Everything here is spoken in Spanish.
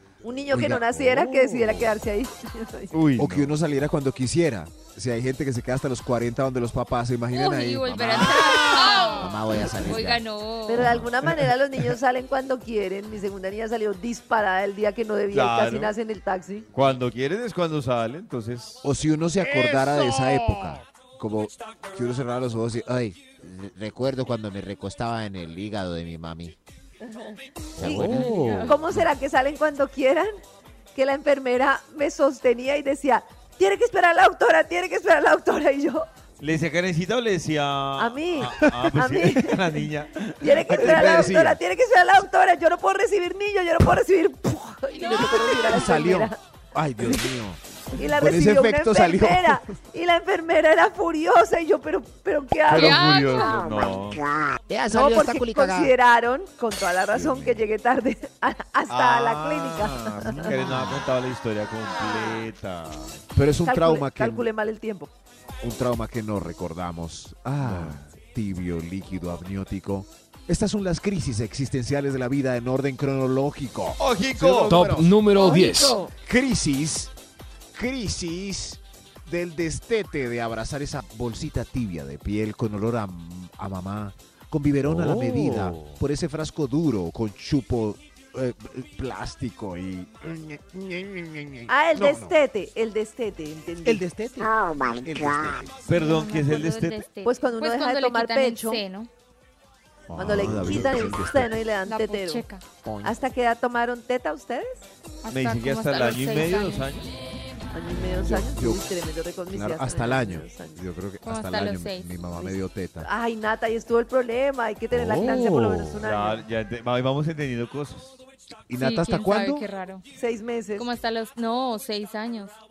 Un niño que Oiga, no naciera, que oh. decidiera quedarse ahí. Uy, O que no. uno saliera cuando quisiera. Si hay gente que se queda hasta los 40 donde los papás se imaginan Uy, ahí. y volver "Mamá, a entrar. mamá, voy a salir. Oiga, ya". no. Pero de alguna manera los niños salen cuando quieren. Mi segunda niña salió disparada el día que no debía y casi Claro. nace en el taxi. Cuando quieren es cuando salen, entonces... O si uno se acordara de esa época. Como que uno cerrara los ojos y, ay, re- recuerdo cuando me recostaba en el hígado de mi mami. ¿Se Sí. acuerdan? Oh. ¿Cómo será que salen cuando quieran? Que la enfermera me sostenía y decía, tiene que esperar a la doctora, tiene que esperar a la doctora. Y yo, ¿Le decía Karencita o le decía...? A mí. Ah, ah, pues A sí, mí. a la niña. tiene que ¿A qué esperar a la me decía? doctora, tiene que esperar a la doctora. Yo no puedo recibir niños, yo no puedo recibir... Y le tocó recibir a la Y salió. enfermera. Ay, Dios mío. Y la Con ese recibió una efecto salió. enfermera. Y la enfermera era furiosa. Y yo, pero, pero ¿qué hago? Pero hago? furioso, no. Ya No, salió esta porque culicagada. consideraron, con toda la razón, que llegué tarde a- hasta la clínica. Ah, sí, Karen no ha contado la historia completa. Pero es un Calculé- trauma que Calculé mal el tiempo. un trauma que no recordamos. Ah, tibio líquido amniótico. Estas son las crisis existenciales de la vida en orden cronológico. ¡Ojico! Top número Lógico. crisis, crisis del destete de abrazar esa bolsita tibia de piel con olor a, a mamá, con biberón a la medida, por ese frasco duro, con chupo eh, plástico y... Ah, el No, no. destete, el destete, Ah, entendí. El destete. Oh my El god. este. destete. Perdón, ¿qué es Acuerdo el este del destete? destete. Pues cuando uno deja de le tomar quitan el pecho. seno, Cuando le Ah, David, quitan el destete. seno y le dan la tetero. pocheca. ¿Hasta qué edad tomaron teta ustedes? Me dice que como hasta el los año y seis medio, años. dos años. Año y medio, dos Yo- años. yo- Uy, tremendo récord, mis Claro, ideas hasta el tremendas, año. dos años. Yo creo que Como hasta el hasta los año seis. mi- mi mamá me dio teta. Ay, Nata, ahí estuvo el problema. Hay que tener lactancia por lo menos un año. Claro, ya ente- ahí vamos entendiendo cosas. ¿Y Ah, Sí, Nata hasta quién sabe, cuándo? qué raro. Seis meses. Como hasta los. No, seis años.